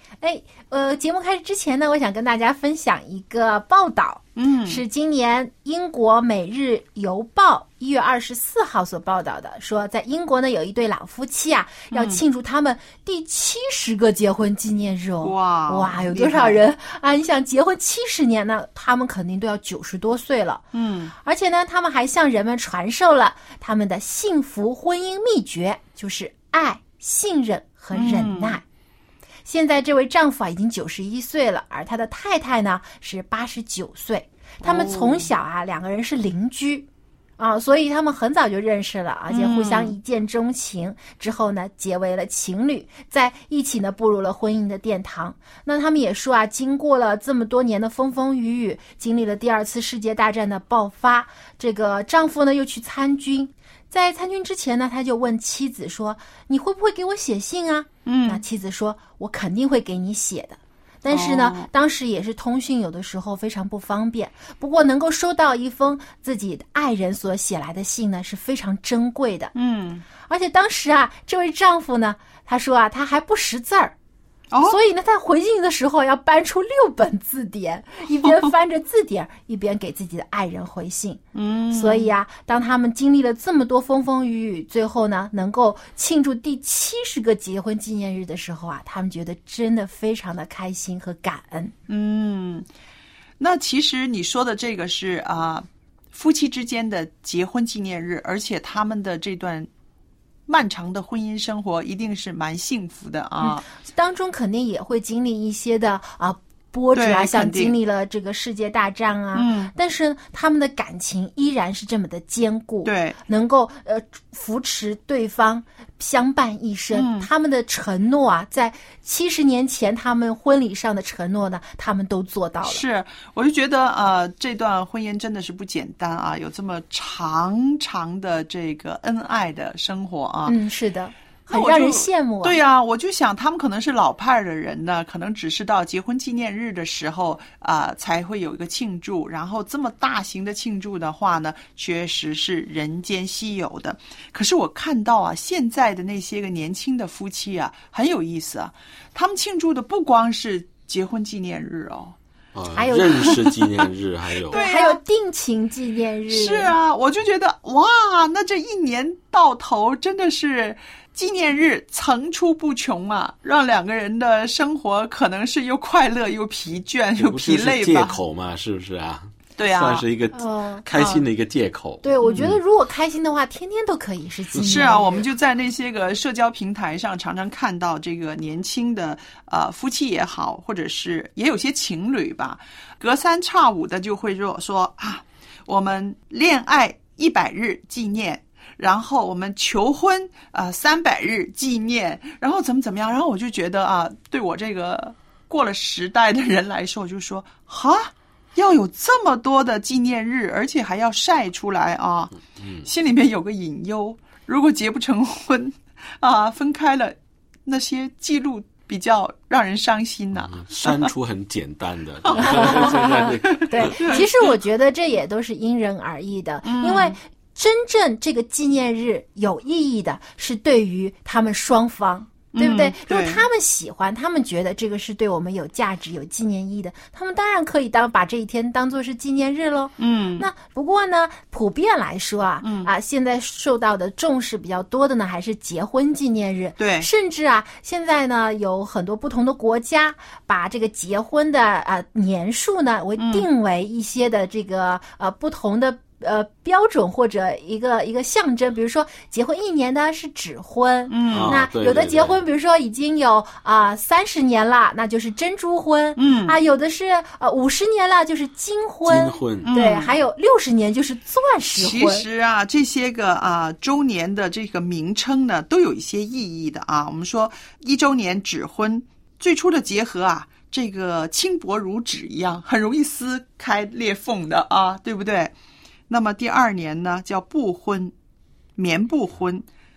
哎，呃，节目开始之前呢，我想跟大家分享一个报道，嗯，是今年英国《每日邮报》一月二十四号所报道的，说在英国呢有一对老夫妻啊，要庆祝他们第七十个结婚纪念日哦。哇哇，有多少人啊？你想结婚七十年呢，他们肯定都要九十多岁了。嗯，而且呢，他们还向人们传授了他们的幸福婚姻秘诀，就是爱、信任和忍耐。现在这位丈夫啊已经九十一岁了，而他的太太呢是八十九岁。他们从小啊、两个人是邻居，啊，所以他们很早就认识了，而且互相一见钟情。之后呢，结为了情侣，在一起呢步入了婚姻的殿堂。那他们也说啊，经过了这么多年的风风雨雨，经历了第二次世界大战的爆发，这个丈夫呢又去参军。在参军之前呢，他就问妻子说：“你会不会给我写信啊？”嗯那妻子说：“我肯定会给你写的。”但是呢，哦当时也是通讯有的时候非常不方便。不过能够收到一封自己的爱人所写来的信呢，是非常珍贵的。嗯，而且当时啊，这位丈夫呢，他说啊，他还不识字儿。哦，所以呢，他回信的时候要搬出六本字典，一边翻着字典，一边给自己的爱人回信。嗯，所以啊，当他们经历了这么多风风雨雨，最后呢，能够庆祝第七十个结婚纪念日的时候啊，他们觉得真的非常的开心和感恩。嗯，那其实你说的这个是啊、夫妻之间的结婚纪念日，而且他们的这段漫长的婚姻生活一定是蛮幸福的啊。当中肯定也会经历一些的啊。波折啊，像经历了这个世界大战啊，嗯但是他们的感情依然是这么的坚固，对，能够呃扶持对方，相伴一生。嗯他们的承诺啊，在七十年前他们婚礼上的承诺呢，他们都做到了。是，我就觉得呃，这段婚姻真的是不简单啊，有这么长长的这个恩爱的生活啊。嗯，是的，很让人羡慕、啊。对呀、我就想他们可能是老派的人呢，可能只是到结婚纪念日的时候啊、才会有一个庆祝，然后这么大型的庆祝的话呢，确实是人间稀有的。可是我看到啊，现在的那些个年轻的夫妻啊，很有意思啊，他们庆祝的不光是结婚纪念日哦，啊，还有认识纪念日，还有 对啊还有定情纪念日。是，啊，我就觉得哇，那这一年到头真的是纪念日层出不穷啊，让两个人的生活可能是又快乐又疲倦又疲累吧？借口嘛，是不是啊？对啊，算是一个嗯开心的一个借口。对，我觉得如果开心的话，天天都可以是纪念。是啊，我们就在那些个社交平台上常常看到这个年轻的呃夫妻也好，或者是也有些情侣吧，隔三差五的就会说说啊，我们恋爱一百日纪念。然后我们求婚啊三百日纪念，然后怎么怎么样，然后我就觉得啊，对我这个过了时代的人来说，我就说哈。要有这么多的纪念日，而且还要晒出来啊！心里面有个隐忧，如果结不成婚，啊，分开了，那些记录比较让人伤心呐、删除很简单的，对，其实我觉得这也都是因人而异的，因为真正这个纪念日有意义的是对于他们双方。对不对？嗯对如果他们喜欢，他们觉得这个是对我们有价值、有纪念意义的，他们当然可以当把这一天当做是纪念日喽。嗯那不过呢，普遍来说啊，啊，现在受到的重视比较多的呢，还是结婚纪念日。对甚至啊，现在呢，有很多不同的国家把这个结婚的啊、年数呢，为定为一些的这个呃不同的。呃，标准或者一个一个象征，比如说结婚一年的是指婚，嗯啊那对对有的结婚，比如说已经有啊三十年了，那就是珍珠婚，嗯啊，有的是呃五十年了，就是金婚，金婚，对，还有六十年就是钻石婚其。实啊，这些个啊周年的这个名称呢，都有一些意义的啊。我们说一周年指婚，最初的结合啊，这个轻薄如纸一样，很容易撕开裂缝的啊，对不对？那么第二年呢，叫布婚，棉布婚，